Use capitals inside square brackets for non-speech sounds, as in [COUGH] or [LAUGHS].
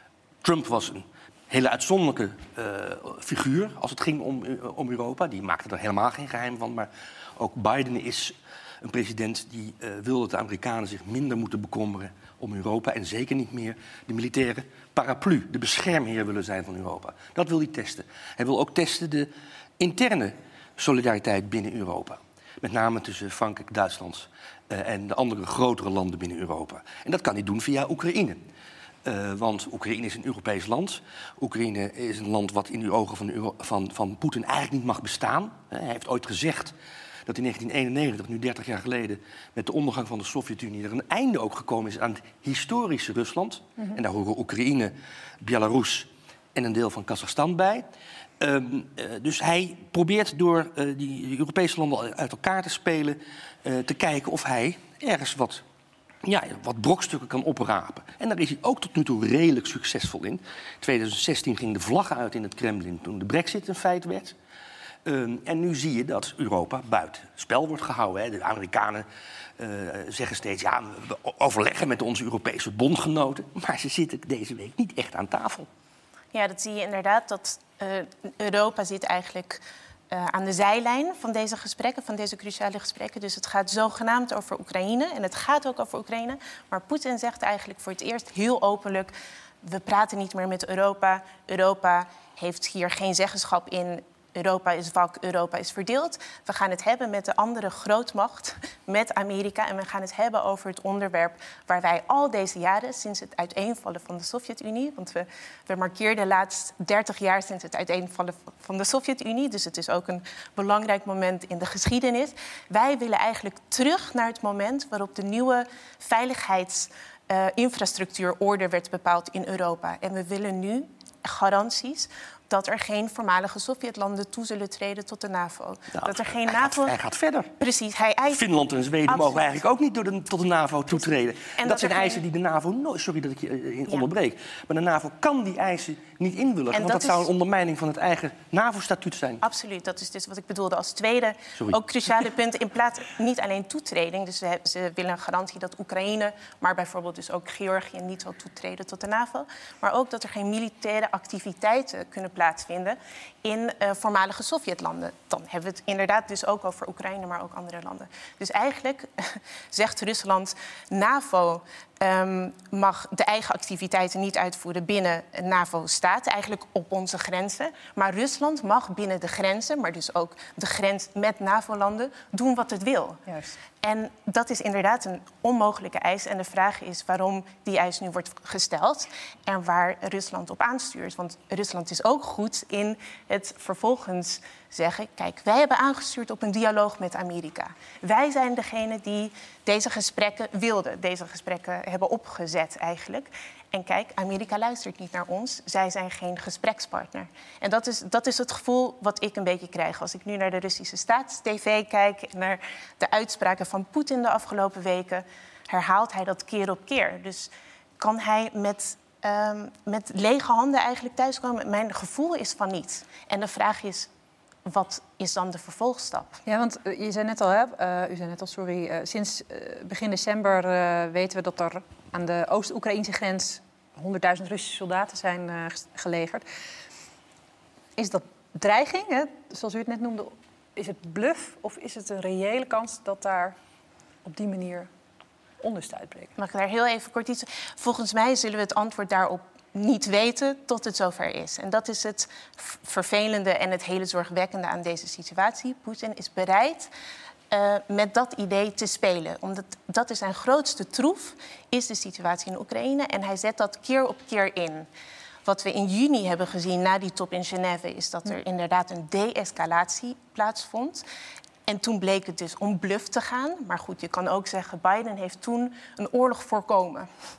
Trump was een hele uitzonderlijke uh, figuur als het ging om, uh, om Europa. Die maakte er helemaal geen geheim van. Maar ook Biden is een president die uh, wil dat de Amerikanen zich minder moeten bekommeren om Europa. En zeker niet meer de militaire paraplu, de beschermheer willen zijn van Europa. Dat wil hij testen. Hij wil ook testen de interne solidariteit binnen Europa. Met name tussen Frankrijk, Duitsland uh, en de andere grotere landen binnen Europa. En dat kan hij doen via Oekraïne. Uh, want Oekraïne is een Europees land. Oekraïne is een land wat in de ogen van, van, van Poetin eigenlijk niet mag bestaan. hij heeft ooit gezegd dat in 1991, nu 30 jaar geleden, met de ondergang van de Sovjet-Unie, er een einde ook gekomen is aan het historische Rusland. Mm -hmm. En daar horen Oekraïne, Belarus en een deel van Kazachstan bij. Um, uh, dus hij probeert door uh, die Europese landen uit elkaar te spelen, uh, te kijken of hij ergens wat, ja, wat brokstukken kan oprapen. En daar is hij ook tot nu toe redelijk succesvol in. In 2016 ging de vlag uit in het Kremlin toen de brexit een feit werd. Um, en nu zie je dat Europa buiten spel wordt gehouden. Hè. De Amerikanen zeggen steeds, ja, we overleggen met onze Europese bondgenoten. [LAUGHS] Maar ze zitten deze week niet echt aan tafel. Ja, dat zie je inderdaad. Dat uh, Europa zit eigenlijk uh, aan de zijlijn van deze gesprekken, van deze cruciale gesprekken. Dus het gaat zogenaamd over Oekraïne en het gaat ook over Oekraïne. Maar Poetin zegt eigenlijk voor het eerst heel openlijk: we praten niet meer met Europa. Europa heeft hier geen zeggenschap in. Europa is wak, Europa is verdeeld. We gaan het hebben met de andere grootmacht, [LAUGHS] met Amerika. En we gaan het hebben over het onderwerp waar wij al deze jaren, sinds het uiteenvallen van de Sovjet-Unie, want we, we markeerden laatst 30 jaar sinds het uiteenvallen van de Sovjet-Unie, dus het is ook een belangrijk moment in de geschiedenis. Wij willen eigenlijk terug naar het moment waarop de nieuwe veiligheidsinfrastructuurorde uh, werd bepaald in Europa. En we willen nu garanties dat er geen voormalige Sovjetlanden toe zullen treden tot de NAVO. Nou, dat er geen hij NAVO. Gaat, hij gaat verder. Precies. Hij eist... Finland en Zweden Absoluut. mogen eigenlijk ook niet door de, tot de NAVO toetreden. En dat, dat zijn geen- eisen die de NAVO nooit. Sorry dat ik je eh, Ja. onderbreek. Maar de NAVO kan die eisen niet invullen. En Want dat, dat zou een ondermijning van het eigen NAVO-statuut zijn. Absoluut, dat is dus wat ik bedoelde als tweede Sorry. ook cruciale punt. In plaats niet alleen toetreding, dus ze, ze willen een garantie dat Oekraïne, maar bijvoorbeeld dus ook Georgië niet zal toetreden tot de NAVO. Maar ook dat er geen militaire activiteiten kunnen plaatsvinden in eh, voormalige Sovjetlanden. Dan hebben we het inderdaad dus ook over Oekraïne, maar ook andere landen. Dus eigenlijk [LAUGHS] zegt Rusland, NAVO ehm, mag de eigen activiteiten niet uitvoeren binnen NAVO-staten, eigenlijk op onze grenzen. Maar Rusland mag binnen de grenzen, maar dus ook de grens met NAVO-landen, doen wat het wil. Juist. En dat is inderdaad een onmogelijke eis. En de vraag is waarom die eis nu wordt gesteld en waar Rusland op aanstuurt. Want Rusland is ook goed in het vervolgens zeggen: kijk, wij hebben aangestuurd op een dialoog met Amerika. Wij zijn degene die deze gesprekken wilden, deze gesprekken hebben opgezet eigenlijk. En kijk, Amerika luistert niet naar ons. Zij zijn geen gesprekspartner. En dat is, dat is het gevoel wat ik een beetje krijg als ik nu naar de Russische staatstv kijk, naar de uitspraken van Poetin de afgelopen weken, herhaalt hij dat keer op keer. Dus kan hij met, ehm, met lege handen eigenlijk thuiskomen? Mijn gevoel is van niet. En de vraag is, wat is dan de vervolgstap? Ja, want eh, je zei net al, hè, eh, u zei net al, sorry, eh, sinds begin december weten we dat er aan de Oost-Oekraïnse grens 100.000 Russische soldaten zijn gelegerd. Is dat dreiging, hè? zoals u het net noemde, is het bluff of is het een reële kans dat daar op die manier onrust uitbreekt? Mag ik daar heel even kort iets... Volgens mij zullen we het antwoord daarop niet weten tot het zover is. En dat is het vervelende en het hele zorgwekkende aan deze situatie. Poetin is bereid eh, met dat idee te spelen. Omdat dat is zijn grootste troef, is de situatie in Oekraïne. En hij zet dat keer op keer in. Wat we in juni hebben gezien na die top in Genève... is dat er inderdaad een de-escalatie plaatsvond. En toen bleek het dus om bluff te gaan. Maar goed, je kan ook zeggen, Biden heeft toen een oorlog voorkomen.